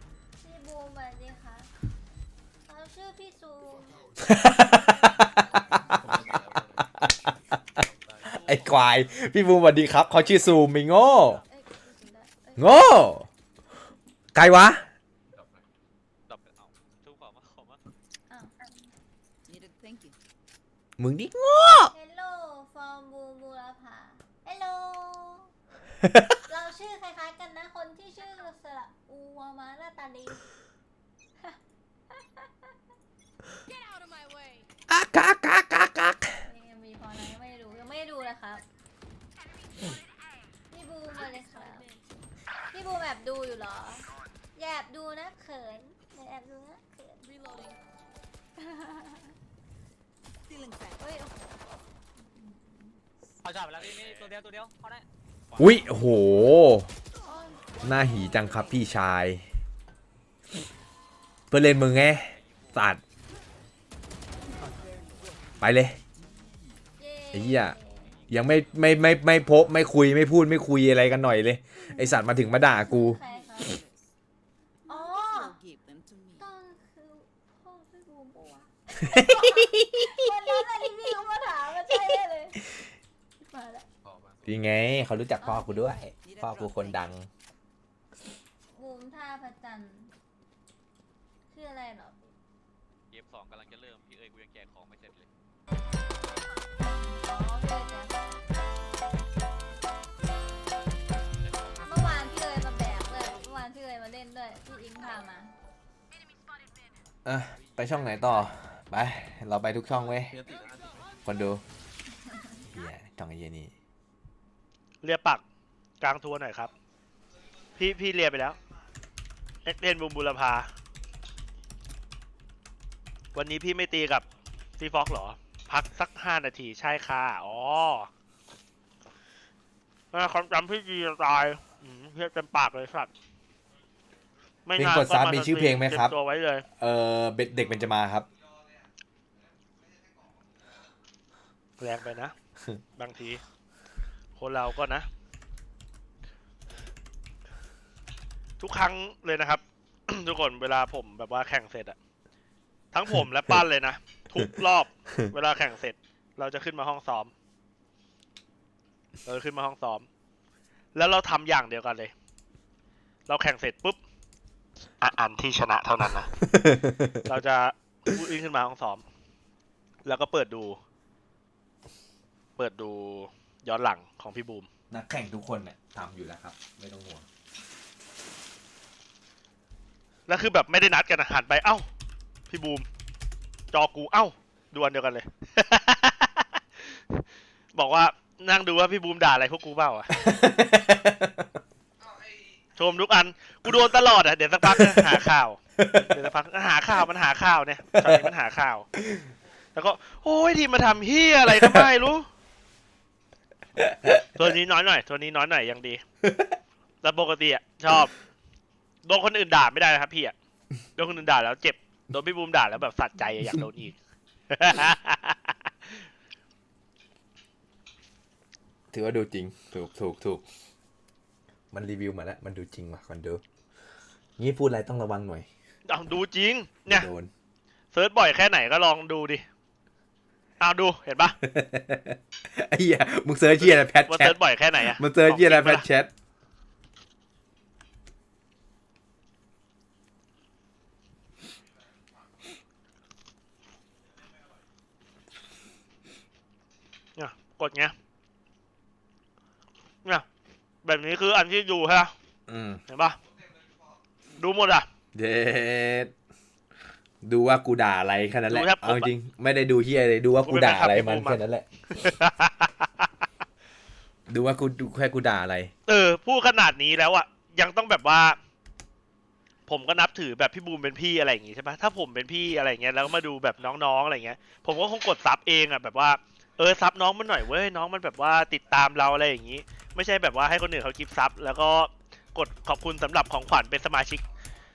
ไอ้ควาย พี่บูมสวัสดีครับเขาชื่อซูมไอ้โง่เอ้ยกูจำได้เอ้ยโง่ใครวะอ้าว Needed thinking. มึงดิโง่ Hello from บูมบูรพา Hello เราชื่อคล้ายๆกันนะ คนที่ชื่อสระอูมาหน้าตาดี อักกักกักกักกักยังมีพอนะยังไม่ได้ดูยังไม่ได้ดูเลยครับพี่บูมมาเลยครับพี่บูมแอบดูอยู่เหรออย่าแอบดูนะเขินอย่าแอบดูนะเขิน Reloading. Stealing fast. เฮ้ยเขาจับไปแล้วพี่มีตัวเดียวตัวเดียวเขาได้อุ้ยโอ้โหหน้าหีจังครับพี่ชาย เพื่อนเล่นมึงไงสัตว์ ไปเลยเย้ไอ้เหี้ยยังไม่ไม่ไม่ไม่พบไม่คุยไม่พูดไม่คุยอะไรกันหน่อยเลย ไอสัตว์มาถึงมาด่ากู ใครครับอ๋อ You'll give them to me. ต้องคือพ่อพี่บูมปะวะ วันนั้นอะที่พี่เขามาถามมาใช่เลยมาแล้วยังไงเขารู้จักพ่อกูด้วย พ่อกูคนดัง บูมท่าพระจันทร์ชื่ออะไรเหรอ เลยจ้ะเมื่อวานพี่เลยมาแบกเลยเมื่อวานพี่เลยมาเล่นด้วยพี่อิงพามา อะไปช่องไหนต่อ ไป เราไปทุกช่องเว้ย คนดูเฮียช่องไอ้เหี้ยนี่ เรียกปักกลางทัวร์หน่อยครับ พี่พี่เรียนไปแล้วเอ็กเล่นบุมบุรพา วันนี้พี่ไม่ตีกับซีฟ็อกเหรอ พักสักห้านาทีใช่ค่ะ อ๋อความจำพี่ดีจะตายอืมเพียเต็มปากเลยสัตว์ไม่เพลงนานกดซับก็ามีชื่อเพลงไหมครับเตยตัวไว้เลย เออเบ็ดเด็กเป็นจะมาครับ แรงไปนะ บางที คนเราก็นะ ทุกครั้งเลยนะครับ ทุกคนเวลาผมแบบว่าแข่งเสร็จอะทั้งผมและปั้นเลยนะ ทุกรอบ เวลาแข่งเสร็จ เราจะขึ้นมาห้องซ้อม เราจะขึ้นมาห้องซ้อม แล้วเราทำอย่างเดียวกันเลย เราแข่งเสร็จปุ๊บอะอันที่ชนะเท่านั้นนะ เราจะวิ่งขึ้นมาห้องซ้อม แล้วก็เปิดดู เปิดดูย้อนหลังของพี่บูม นักแข่งทุกคนเนี่ยทำอยู่แล้วครับ ไม่ต้องห่วง แล้วคือแบบไม่ได้นัดกันอะหันไป เอ้า พี่บูม จอกูเอ้าดูอันเดียวกันเลย บอกว่านั่งดูว่าพี่บูมด่าอะไรพวกกูเปล่าอะชมทุกอัน กูโดนตลอดอะเดี๋ยวสักพักหาข่าว เดี๋ยวสักพักหาข่าวมันหาข่าวเนี่ยตอนนี้มันหาข่าว แล้วก็ โอ้ยทีมมาทำเฮียอะไรก็ไม่รู้ ตัวนี้น้อยหน่อย ตัวนี้น้อยหน่อยยังดี แต่ปกติอะชอบ โดนคนอื่นด่าไม่ได้นะครับพี่อะโดนคนอื่นด่าแล้วเจ็บ โดนพี่บูมด่าแล้วแบบสัดใจอะอยากโดนอีก ถือว่าดูจริง ถูกถูกถูก มันรีวิวมาแล้ว มันดูจริงว่ะคอนดูงี้พูดอะไรต้องระวังหน่อยเอาดูจริง เนี่ยโดนเซิร์ชบ่อยแค่ไหนก็ลองดูดิเอาดูเห็นปะไอ้เหี้ยมึงเซิร์ชเหี้ยอะไรแพทว่าแชเซิทร์ชบ่อยแค่ไหนอะมึงเซิร์ชเหี้ยอะไรขงแพจทงปะแชท กดเงี้ยเนี่ยแบบนี้คืออันที่ดูใช่ปะอืมเห็นปะดูหมดอะ เด็ดดูว่ากูด่าอะไรแค่นั้นแหละ ดูแทบเอาผมอะจริงไม่ได้ดูเฮียเลยดูว่ากูกูเป็นด่าอะไรแฟนคลับมันพี่บูมอะแค่นั้นแหละ ดูว่ากูดูแค่กูด่าอะไร เออพูดขนาดนี้แล้วอะ ยังต้องแบบว่า ผมก็นับถือแบบพี่บูมเป็นพี่อะไรอย่างงี้ใช่ปะถ้าผมเป็นพี่อะไรอย่างเงี้ยแล้วมาดูแบบน้องๆอะไรเงี้ย ผมก็คงกดซับเองอะแบบว่า เออซับน้องมันหน่อยเว้ยน้องมันแบบว่าติดตามเราอะไรอย่างงี้ ไม่ใช่แบบว่าให้คนอื่นเขากิฟต์ซับแล้วก็กดขอบคุณสำหรับของขวัญเป็นสมาชิก